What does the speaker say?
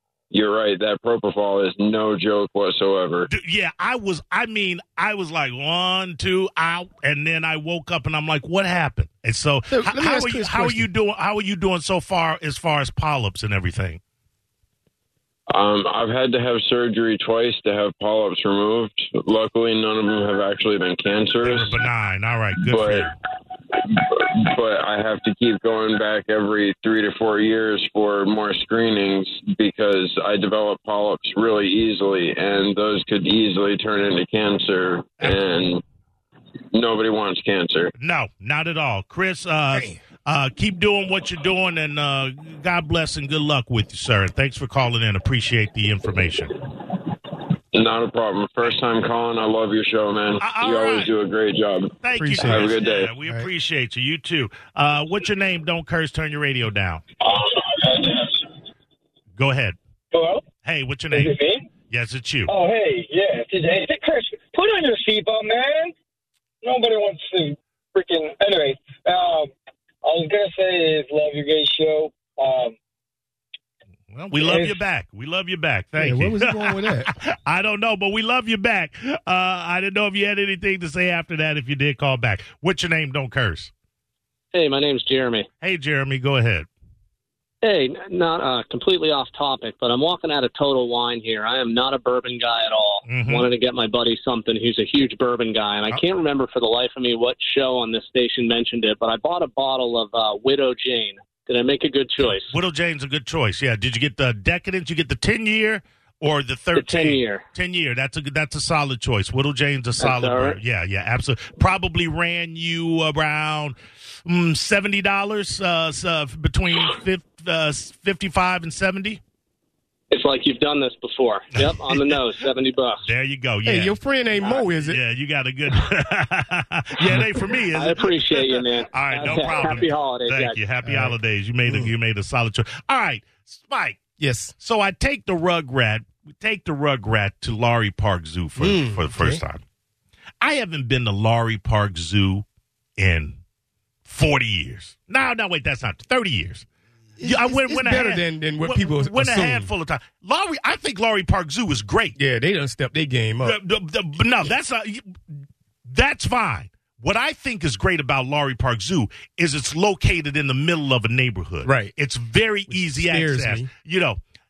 you're right, that propofol is no joke whatsoever. Dude, yeah, I was. I mean, I was like one, two, out, and then I woke up and I'm like, what happened? And so, So, h- let me how, ask are you you, this how are question. you doing? How are you doing so far as far as polyps and everything? Um, I've had to have surgery twice to have polyps removed. Luckily, none of them have actually been They cancerous, were benign. All right, good. For But- you. but I have to keep going back every three to four years for more screenings because I develop polyps really easily, and those could easily turn into cancer, and nobody wants cancer. No, not at all, Chris. Uh, Damn. uh, keep doing what you're doing, and uh, God bless and good luck with you, sir. And thanks for calling in. Appreciate the information. Not a problem. First time calling. I love your show, man. Uh, all you always right. do a great job. Thank Appreciate you. it. Chris. Have a good day. Yeah, we All right. appreciate you. You too. Uh, what's your name? Don't curse. Turn your radio down. Go ahead. Hello? Hey, what's your Is name? it me? Yes, it's you. Oh, hey, yeah. It's, it's, it's Chris. Put on your seatbelt, man. Nobody wants to freaking. Anyway, um, I was going to say is love your gay show. Um, Well, we love Yes. you back. We love you back. Thank yeah, you. Where was he going with that? I don't know, but we love you back. Uh, I didn't know if you had anything to say after that. If you did, call back. What's your name? Don't curse. Hey, my name's Jeremy. Hey, Jeremy, go ahead. Hey, n- not uh, completely off topic, but I'm walking out of Total Wine here. I am not a bourbon guy at all. Mhm. Wanted to get my buddy something who's a huge bourbon guy, and I Uh- can't remember for the life of me what show on this station mentioned it, but I bought a bottle of uh, Widow Jane. Did I make a good choice? Widow Jane's a good choice. Yeah. Did you get the decadence? You get the ten year or the The thirteen? 10 year. Ten year. That's a good- that's a solid choice. Widow Jane's a solid. all right. bird. Yeah, yeah, absolutely. Probably ran you around mm, seventy dollars, uh, s- uh, between fif- uh, fifty five and seventy. It's like you've done this before. Yep, on the nose, 70 bucks. There you go. Yeah, Hey, your friend ain't Mo, is it? yeah, you got a good. yeah, it ain't for me. Is I it? appreciate you, man. All right, no Happy problem. holidays, Thank guys. you. Happy All right. Mm. holidays. You made a you made a solid choice. All right, Spike. Yes. So I take the rug rat. We take the rug rat to Laurie Park Zoo for Mm, for the first time. I haven't been to Laurie Park Zoo in 40 years. No, no, wait, that's not 30 years. Yeah, I it's- went, it's went a better hand- than- than what went- people went a assume. handful of times. Laurie, I think Laurie Park Zoo is great. Yeah, they done stepped their game up. The- the- the- but no, that's not, that's fine. What I think is great about Laurie Park Zoo is it's located in the middle of a neighborhood. Right. It's very easy scares access. me. You know,